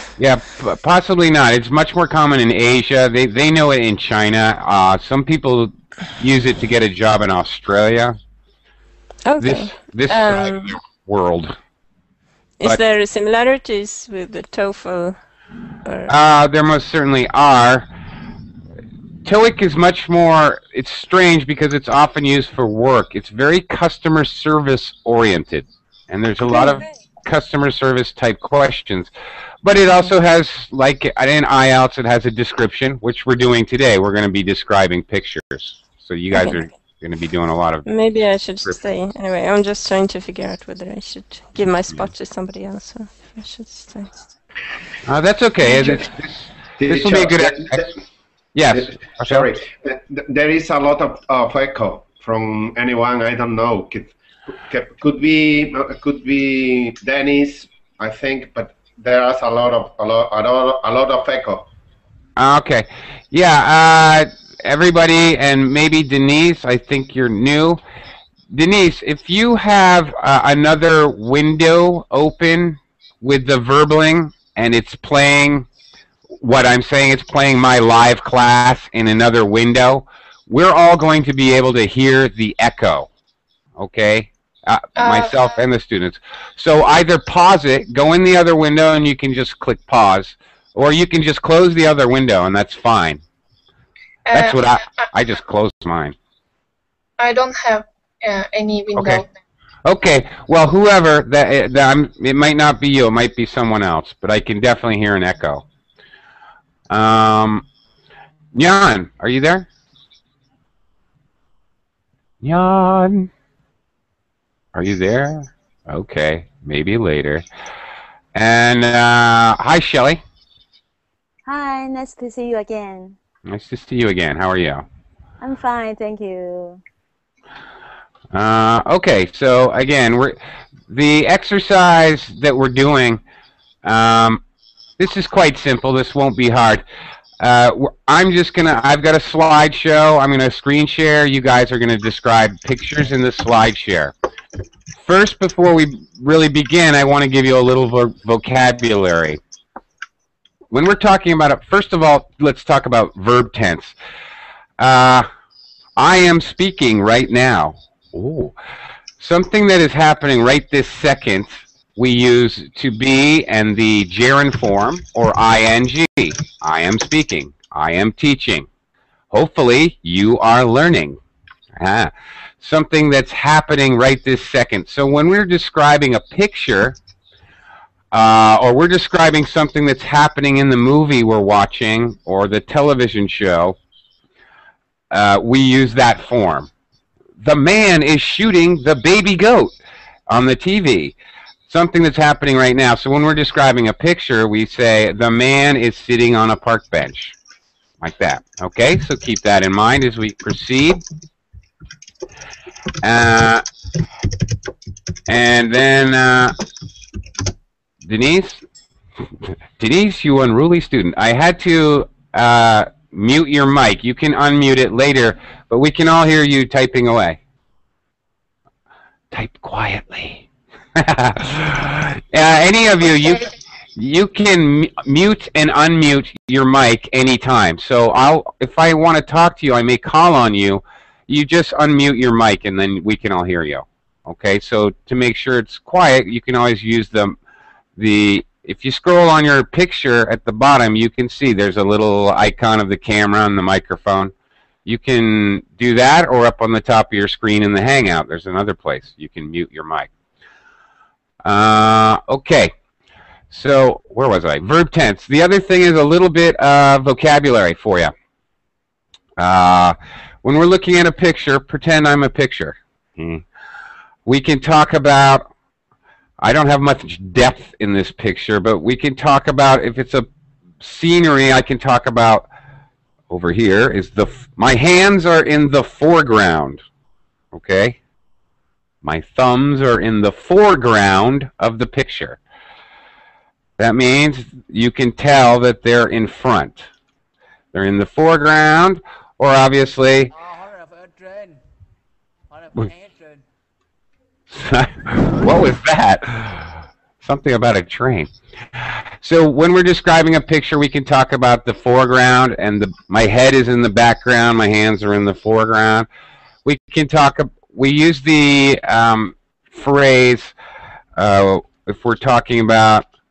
Yeah, possibly not. It's much more common in Asia. They they know it in China. Uh, some people use it to get a job in Australia. Okay. This this Um, world. Is but- there similarities with the TOEFL? Uh, there most certainly are. TOEIC is much more. It's strange because it's often used for work. It's very customer service oriented, and there's a lot of customer service type questions. But it also has, like in IELTS, it has a description, which we're doing today. We're going to be describing pictures. So you guys Okay. are going to be doing a lot of. maybe I should stay. Anyway, I'm just trying to figure out whether I should give my spot to somebody else or if I should stay. Uh, that's okay. It's, this will be a good. Teacher, ex- th- th- yes. Sorry, th- th- there is a lot of, of echo from anyone. I don't know. Could, could- be could be Dennis, I think, but there is a lot of a lot a lot, a lot of echo. Okay. Yeah, uh, everybody, and maybe Denise, I think you're new. Denise, if you have uh, another window open with the verbling and it's playing what I'm saying, it's playing my live class in another window, we're all going to be able to hear the echo. Okay? Uh, myself and the students. So either pause it, go in the other window, and you can just click pause, or you can just close the other window, and that's fine. That's Uh, what I I just closed mine. I don't have uh, any window. Okay. Okay. Well, whoever that, that I'm, it might not be you. It might be someone else, but I can definitely hear an echo. Um, Jan, are you there? Jan, are you there? Okay, maybe later. And uh, hi, Shelly. Hi, nice to see you again. Nice to see you again. How are you? I'm fine, thank you. Uh, okay, so again, we're the exercise that we're doing. Um, this is quite simple. This won't be hard. Uh, I'm just gonna. I've got a slideshow. I'm gonna screen share. You guys are gonna describe pictures in the slide share. First, before we really begin, I want to give you a little vo- vocabulary. When we're talking about it, first of all, let's talk about verb tense. Uh, I am speaking right now. Ooh. Something that is happening right this second, we use to be and the gerund form or ing. I am speaking. I am teaching. Hopefully, you are learning. Ah. Something that's happening right this second. So when we're describing a picture, uh, or we're describing something that's happening in the movie we're watching or the television show, uh, we use that form. The man is shooting the baby goat on the TV. Something that's happening right now. So when we're describing a picture, we say the man is sitting on a park bench, like that. Okay, so keep that in mind as we proceed. Uh, and then uh, Denise, Denise, you unruly student. I had to uh, mute your mic. You can unmute it later, but we can all hear you typing away. Type quietly. uh, any of you, you you can mute and unmute your mic anytime. So I'll if I want to talk to you, I may call on you. You just unmute your mic and then we can all hear you. Okay? So to make sure it's quiet, you can always use the the if you scroll on your picture at the bottom, you can see there's a little icon of the camera and the microphone. You can do that or up on the top of your screen in the Hangout. There's another place you can mute your mic. Uh, okay. So where was I? Verb tense. The other thing is a little bit of vocabulary for you. Uh, when we're looking at a picture, pretend I'm a picture. Hmm. We can talk about. I don't have much depth in this picture, but we can talk about if it's a scenery. I can talk about over here is the my hands are in the foreground. Okay. My thumbs are in the foreground of the picture. That means you can tell that they're in front. They're in the foreground, or obviously. what was that? Something about a train. So when we're describing a picture, we can talk about the foreground, and the my head is in the background, my hands are in the foreground. We can talk. We use the um, phrase uh, if we're talking about